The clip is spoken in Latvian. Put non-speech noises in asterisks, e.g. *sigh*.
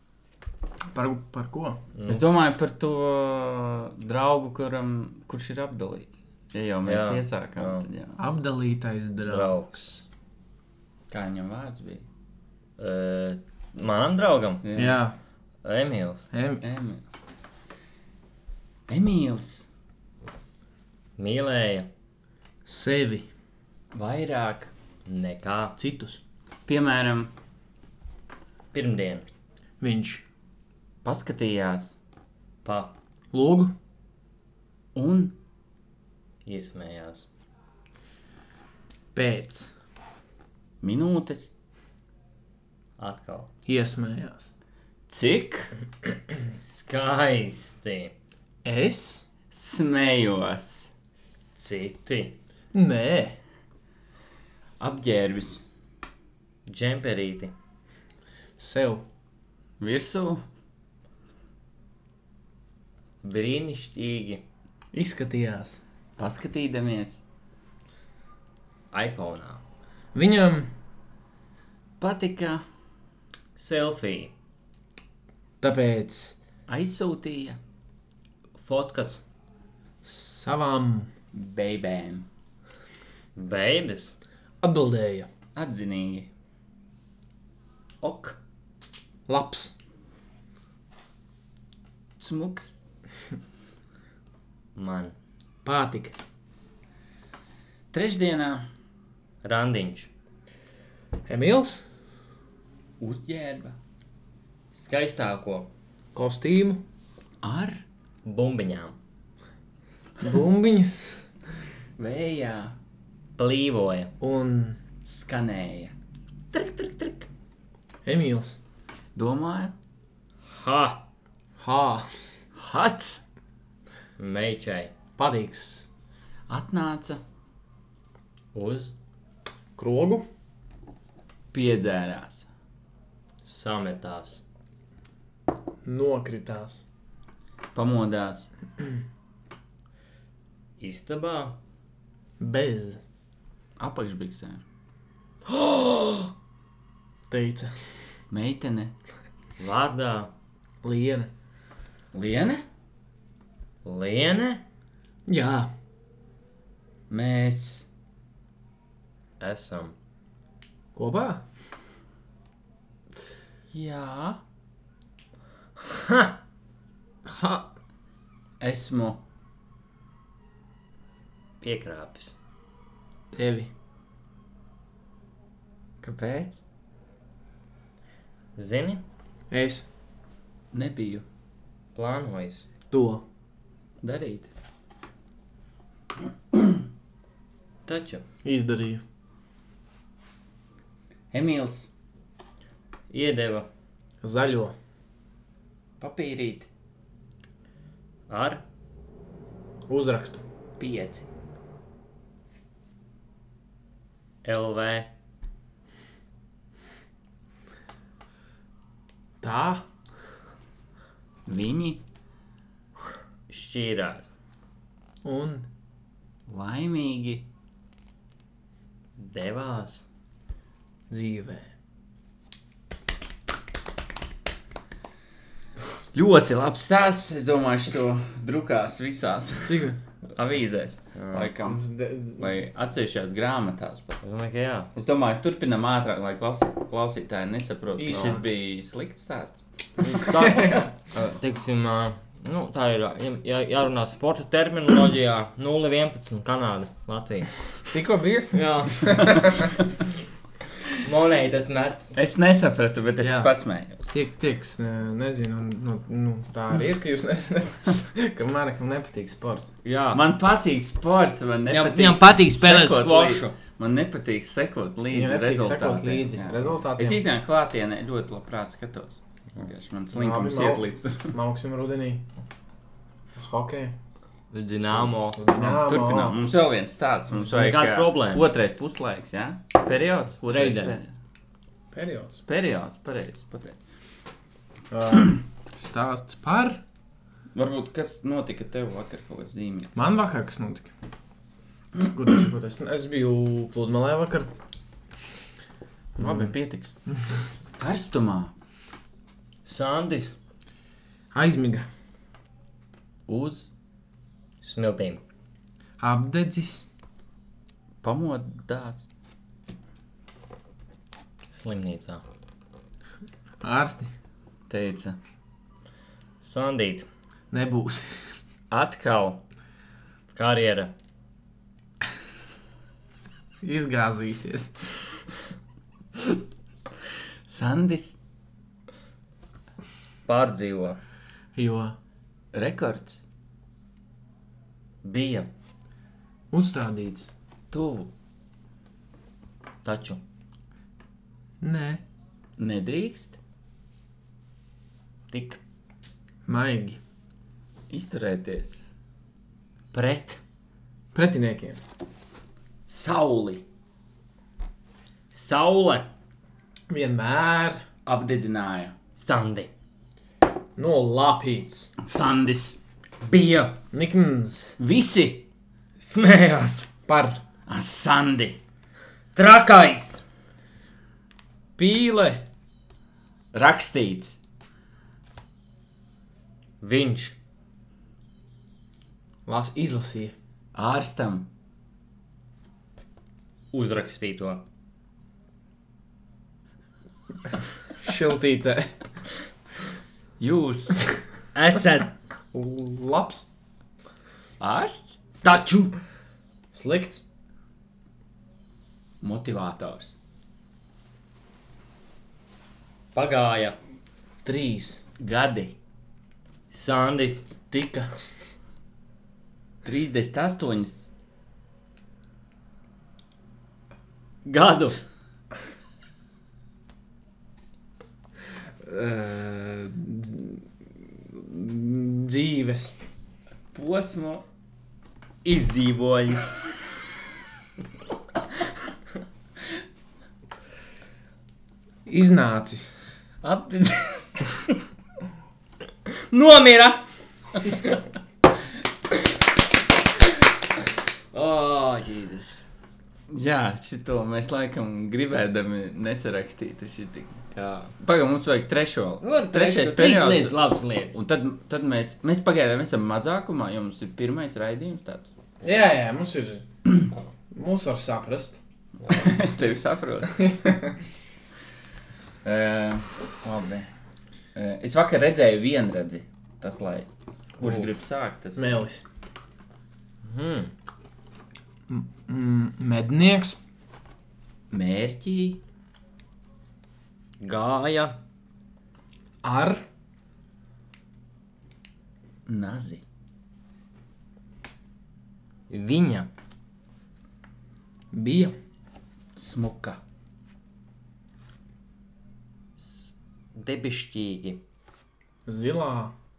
Par, par ko? Es domāju par to uh, draugu, kuram, kurš ir apdalīts. Ja jau mēs jā, Jā. iesākām, jā. Jā. tad jā. Apdalītais draugs. Draugs. Kā viņam vārds bija? Uh, man draugam, Jā, Emīls. em, Emīls. Emīls Mīlēja sevi, vairāk, nekā citus. piemēram, pirmdien. Viņš paskatījās Pa lūgu, un iesmējās. pēc minūtes, Atkal. iesmējās. cik Skaisti. Es? smējos, Citi. Nē. apģērbis Džemperīti. Sev virsū, Brīnišķīgi. izskatījās. paskatīdamies iPhone. Viņam patika, Selfija. tāpēc aizsūtīja Fotkas. savām bērniem. Beigas. atbildēja. Atzinīgi. Ok, Labs, smuks, Man. patika. trešdienā Randiņš. Emīls, uzģērba Skaistāko. kostīmu, ar Bumbiņām. bumbiņas vējā Plīvoja. un skanēja. Trik, trik, trik. Emīls. Domāju, Ha! Hā, hats Meičai. patiks. atnāca Uz Krogu, piedzērās. sametās. nokritās. Pamodās Istabā. Bez, apakšbiksēm. teica Meitene, Vadā. Liena. Liene, Liene. Jā, mēs Esam. kopā. jā, Ha! Ha, esmu Piekrāpis. tevi. kāpēc? Zini? Es Nebiju Plānojis. to darīt. Taču izdarīju. Emīls, iedeva Zaļo, papīrīt, ar uzrakstu, pieci. LV tā, Viņi šķīrās. un laimīgi Devās. dzīvē. Ļoti labs stāsts. Es domāju, ka to drukās visās Cik? avīzēs, laikam, vai atsevišķās grāmatās. pat. Es domāju, ka *laughs* jā. Es domāju, turpinām ātrāk, lai klausī- klausītāji nesaprotu, ka Īsi. šis bija slikts stāsts. Tā, teiksim, ā, Nu, tā ir. ja- Ja, jārunā sporta terminoloģijā, 0,11 Kanāda, Latvija. Tikko bija? *laughs* Jā, monēta tas mērķis. Es nesapratu, bet es Jā. pasmēju. Tiek, tieks, ne- nezinu, un, nu, nu, tā arī ir, ka jūs nezināt, *laughs* ka man nekam nepatīk sports. Jā, Man patīk sports, man Viņam- nepatīk. viņam patīk spēlēt sekot skvošu. līdzi. Man nepatīk sekot Viņam līdzi nepatīk sekot rezultātiem. līdzi Jā. rezultātiem. Es īstenībā klātienē ļoti labprāt skatos. Vienkārši man Labi, slinkums Mau. iet līdz *laughs* tur. Mauksim rudenī. Uz hokeju. Dīnāmo. Uz Dinamo. Turpinām. Mums vēl viens stāsts. Mums vajag Nekāda ā, problēma. Otrais puslaiks, jā? Periods? Otrais Reizē. peri- Periods. Periods, pareizi. pareizi. Um, Stāsts par. Varbūt kas notika tev vakar kaut kas zīmīgs? Man vakar kas notika? Gudīgi sakot, es, es biju pludmalē vakar. Labi, pietiks. *laughs* Karstumā Sandis. Aizmiga. uz Smiltīm. Apdedzis. pamodās. Slimnīcā. Ārsti. Teica, Sandīt. Nebūs. *laughs* Atkal. Karjera. Izgāzīsies. Sandis, Pārdzīvo. Jo rekords bija uzstādīts. tuvu. Taču. Nē, Nedrīkst tik maigi. izturēties Pret. Pretiniekiem. sauli Saule. Vienmēr apdedzināja. Sandi. nolapīts. Sandis, Bija. Nikns visi Smējās. par ar Sandi Trakais. pīle. rakstīts. Viņš. Lās izlasīja. Ārstam Uzrakstīto. Šiltītē. jūs Esat. Labs. ārsts, Taču. Slikts. motivators. Pagāja. Trīs. Gadi Sandis. Tika. 38 Gadu. Uh, dzīves. posmu. Izdzīvoju. Iznācis. *laughs* Aptid... *laughs* Nomira! oh, Jēzus! Jā, šito mēs laikam gribēdami nesarakstītu. šiti. Jā, Pagaidām, mums vajag Nu, trešo. Nu, trešais Trešais periods. periods. Līdz labs lietas. Un tad, tad mēs, mēs pagaidām esam mazākumā, jo mums ir pirmais raidījums tāds. *laughs* Jā, jā, mums ir. *clears throat* Mums var saprast. es tevi saprotu. uh, labi. Uh, es vakar redzēju vienredzi. Tas, lai kurš U. grib sākt, tas Mēlis. Hmm. Mm, mednieks. mērķī Gāja Ar. nazi. viņa Bija. Smuka. debišķīgi Zilā.